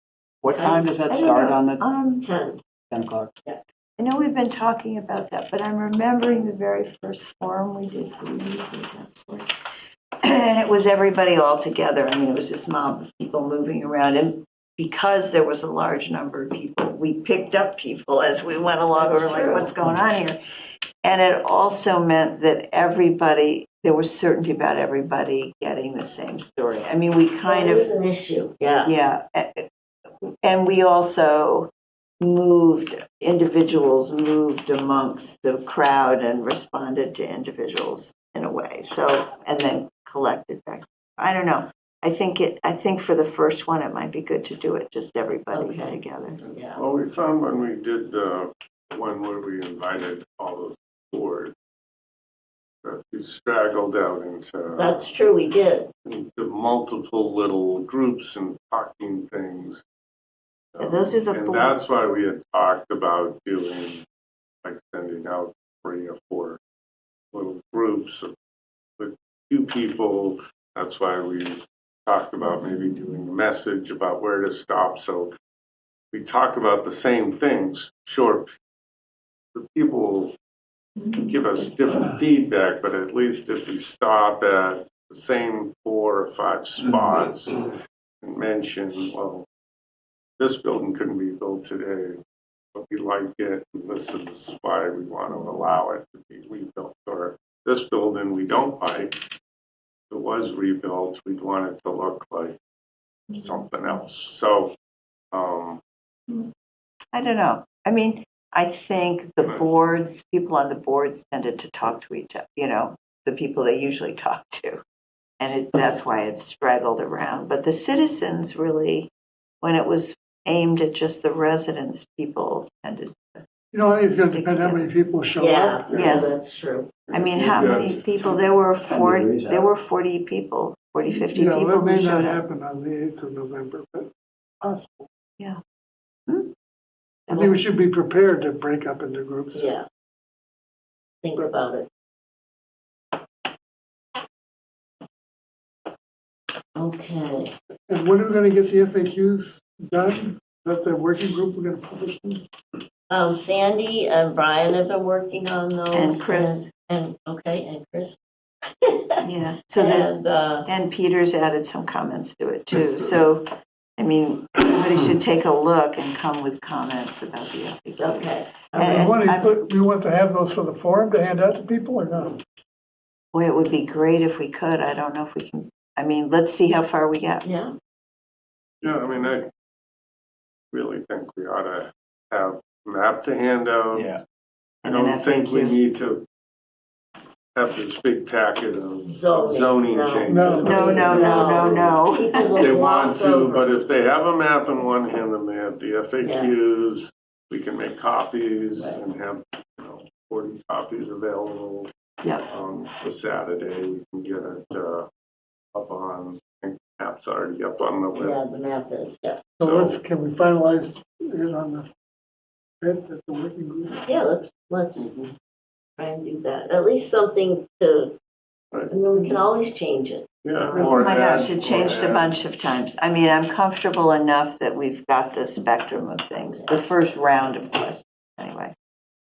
What time does that start on the Um, ten, 10 o'clock? I know we've been talking about that, but I'm remembering the very first forum we did for the Youth and Task Force. And it was everybody all together. I mean, it was this mob of people moving around. And because there was a large number of people, we picked up people as we went along. We were like, True. what's going on here? And it also meant that everybody, there was certainty about everybody getting the same story. I mean, we kind it of. is an issue, yeah. Yeah, a- and we also moved, individuals moved amongst the crowd and responded to individuals in a way, so, and then collected back. I don't know, I think it, I think for the first one, it might be good to do it, just everybody Okay. together. Yeah. Well, we found when we did the one where we invited all of the board, that we straggled out into That's true, we did. into multiple little groups and talking things. Yeah, those are the And board- that's why we had talked about doing, like sending out three or four little groups of- with two people. That's why we talked about maybe doing a message about where to stop. So we talk about the same things, sure. The people give us different feedback, but at least if we stop at the same four or five spots and mention, well, this building couldn't be built today, but we like it, and this is why we want to allow it to be rebuilt, or this building we don't like, if it was rebuilt, we'd want it to look like something else, so, um, I don't know, I mean, I think the Right. boards, people on the boards tended to talk to each other, you know, the people they usually talk to. And it, that's why it's straggled around, but the citizens really, when it was aimed at just the residents, people tended. You know, I think it's gonna depend how many people show Yeah, up. yeah, Yes. that's true. I mean, how many Yes. people, there were Ten forty, degrees there out. were forty people, 40, 50 You know, people that who may not showed up. happen on the eighth of November, but possible. Yeah. Hmm? I think we should be prepared to break up into groups. Yeah. Think about it. Okay, And when are we gonna get the FAQs done? That the working group, we're gonna publish them? um, Sandy and Brian have been working on those. And Chris. And, and- okay, and Chris. Yeah, so that, And, uh, and Peters added some comments to it too, so, I mean, everybody should take a look and come with comments about the FAQ. okay, And- And we want and- to, put- we want to have those for the forum to hand out to people or not? Boy, it would be great if we could. I don't know if we can. I mean, let's see how far we get. yeah. Yeah, I mean, I really think we ought to have a map to hand out. Yeah. I And an don't think we FAQ. need to have this big packet of Zoning, zoning no. changes. No. No, no, no, no, People no. will They want gloss to, over. but if they have a map in one hand and they have the FAQs, we can make copies Right. and have, you know, forty copies available. Yep. Um, for Saturday, we can get it, uh, up on, I think maps already up on the web. Yeah, the map is, yeah. So let's, can we finalize it on the fifth at the working group? Yeah, let's, let's Mhm. try and do that. At least something to, Right. I mean, we can always change it. Yeah. Oh Oh my gosh, it changed a bunch of times. I mean, I'm comfortable enough that we've got the spectrum of things, the first round of questions, anyway.